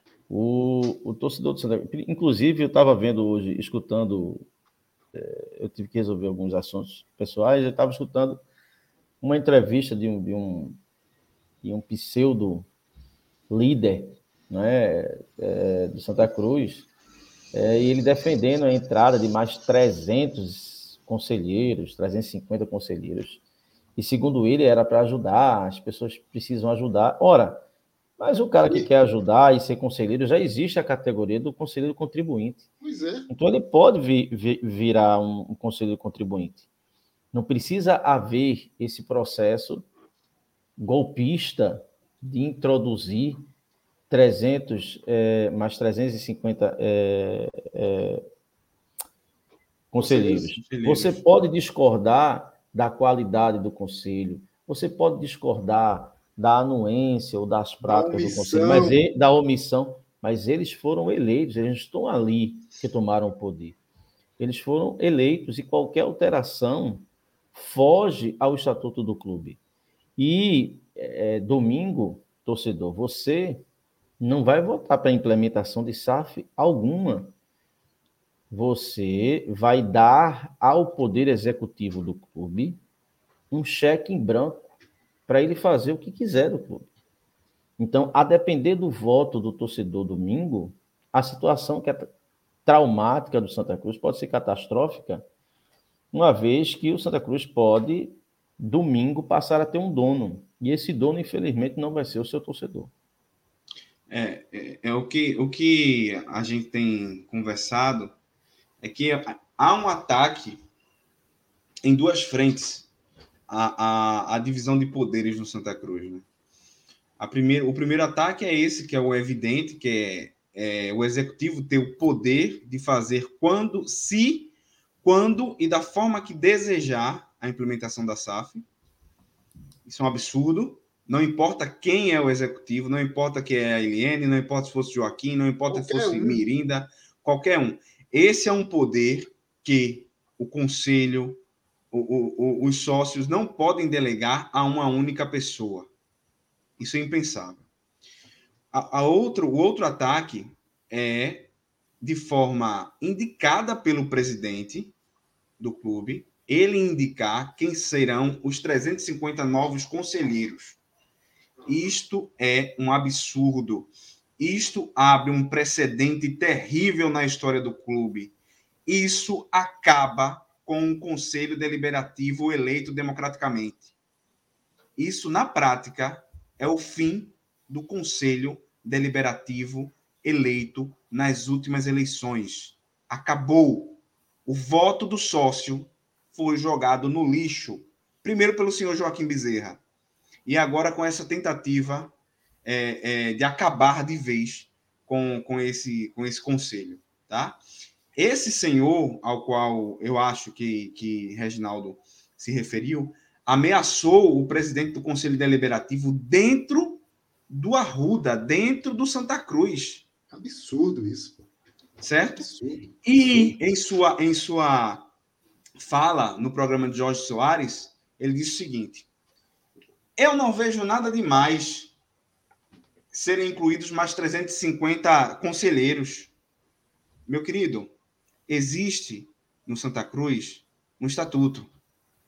o, o torcedor do Santa inclusive eu estava vendo hoje, escutando é, eu tive que resolver alguns assuntos pessoais, eu estava escutando uma entrevista de um, de um, de um pseudo líder né, é, do Santa Cruz, é, e ele defendendo a entrada de mais 300 conselheiros, 350 conselheiros. E segundo ele, era para ajudar, as pessoas precisam ajudar. Ora, mas o cara que quer ajudar e ser conselheiro, já existe a categoria do conselheiro contribuinte. Pois é. Então ele pode vir, vir, virar um, um conselheiro contribuinte. Não precisa haver esse processo golpista de introduzir 300 é, mais 350 é, é, conselheiros. conselheiros. Você pode discordar da qualidade do conselho, você pode discordar da anuência ou das práticas do Conselho, mas ele, da omissão, mas eles foram eleitos, eles estão ali que tomaram o poder. Eles foram eleitos e qualquer alteração foge ao estatuto do clube. E é, domingo, torcedor, você não vai votar para implementação de SAF alguma. Você vai dar ao poder executivo do clube um cheque em branco para ele fazer o que quiser do clube. Então, a depender do voto do torcedor domingo, a situação que é traumática do Santa Cruz pode ser catastrófica, uma vez que o Santa Cruz pode, domingo, passar a ter um dono. E esse dono, infelizmente, não vai ser o seu torcedor. É, é, é o, que, o que a gente tem conversado é que há um ataque em duas frentes a, a, a divisão de poderes no Santa Cruz. Né? A primeiro, o primeiro ataque é esse, que é o evidente, que é, é o executivo ter o poder de fazer quando, se, quando e da forma que desejar a implementação da SAF. Isso é um absurdo. Não importa quem é o executivo, não importa que é a Eliane, não importa se fosse Joaquim, não importa qualquer se fosse um. Mirinda, qualquer um. Esse é um poder que o conselho o, o, os sócios não podem delegar a uma única pessoa. Isso é impensável. A, a outro, o outro ataque é de forma indicada pelo presidente do clube, ele indicar quem serão os 350 novos conselheiros. Isto é um absurdo. Isto abre um precedente terrível na história do clube. Isso acaba com um conselho deliberativo eleito democraticamente. Isso, na prática, é o fim do conselho deliberativo eleito nas últimas eleições. Acabou. O voto do sócio foi jogado no lixo, primeiro pelo senhor Joaquim Bezerra, e agora com essa tentativa é, é, de acabar de vez com, com, esse, com esse conselho. Tá? Esse senhor, ao qual eu acho que, que Reginaldo se referiu, ameaçou o presidente do Conselho Deliberativo dentro do Arruda, dentro do Santa Cruz. Absurdo isso. Certo? Absurdo. E em sua, em sua fala no programa de Jorge Soares, ele disse o seguinte: Eu não vejo nada demais serem incluídos mais 350 conselheiros. Meu querido, existe no Santa Cruz um estatuto.